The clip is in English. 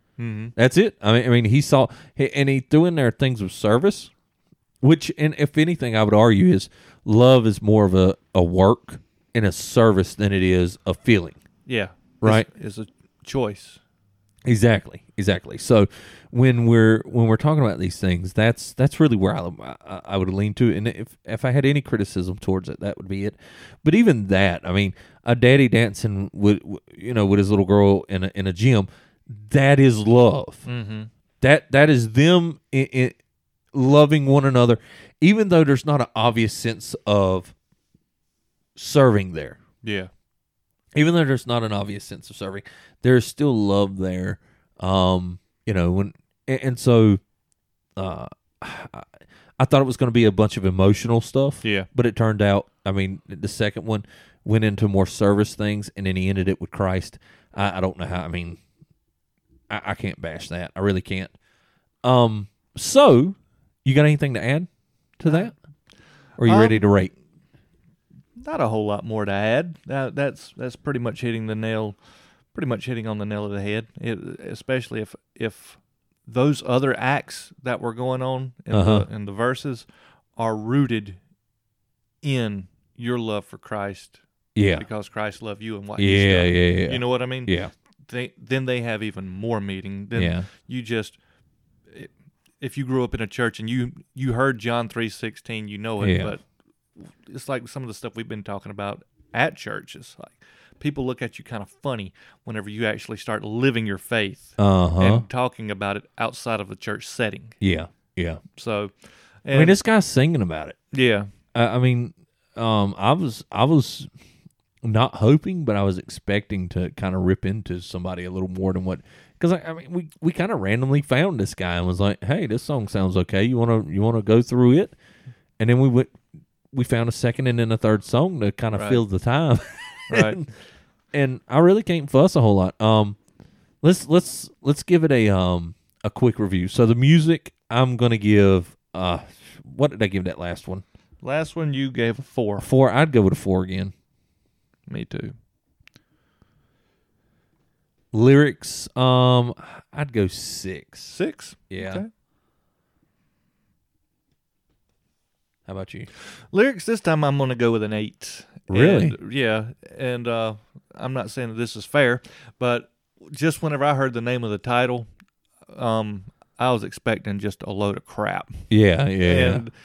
Mm-hmm. that's it. I mean, I mean, he saw, he, and he threw in there things of service, which, and if anything, I would argue is love is more of a a work and a service than it is a feeling. Yeah. Right. It's, it's a choice. Exactly, exactly. So when we're when we're talking about these things, that's that's really where I I, I would lean to. And if if I had any criticism towards it, that would be it. But even that, I mean, a daddy dancing with you know with his little girl in a, in a gym, that is love. Mm-hmm. That that is them i i loving one another, even though there's not an obvious sense of serving there Yeah. even though there's not an obvious sense of serving, there's still love there. Um, you know, when and, and so, uh, I, I thought it was going to be a bunch of emotional stuff, Yeah. but it turned out. I mean, the second one went into more service things, and then he ended it with Christ. I, I don't know how. I mean, I, I can't bash that. I really can't. Um, so you got anything to add to that? Or are you Um, ready to rate? Not a whole lot more to add. That, that's that's pretty much hitting the nail, pretty much hitting on the nail of the head. It, especially if if those other acts that were going on in, Uh-huh. the, in the verses are rooted in your love for Christ Yeah, because Christ loved you and what He's yeah, yeah, done. yeah. You know what I mean? yeah, They, then they have even more meaning. Then yeah. you just if you grew up in a church and you you heard John 3:16 you know it Yeah. but it's like some of the stuff we've been talking about at churches like people look at you kind of funny whenever you actually start living your faith Uh huh. and talking about it outside of the church setting Yeah, yeah. so I and mean, this guy's singing about it. yeah I, I mean, um, I was, I was not hoping, but I was expecting to kind of rip into somebody a little more than what. Because I, I mean, we we kind of randomly found this guy and was like, "Hey, this song sounds okay. You wanna you wanna go through it?" And then we went, we found a second and then a third song to kind of Right. fill the time. right and I really can't fuss a whole lot. Um, let's let's let's give it a um a quick review. So the music, I'm gonna give uh, what did I give that last one? last one you gave a 4 A four. I'd go with a four again. me too Lyrics, um, I'd go six. 6 Yeah. Okay. How about you? Lyrics this time I'm gonna go with an eight. Really? And- yeah. And uh, I'm not saying that this is fair, but just whenever I heard the name of the title, um, I was expecting just a load of crap. Yeah, yeah,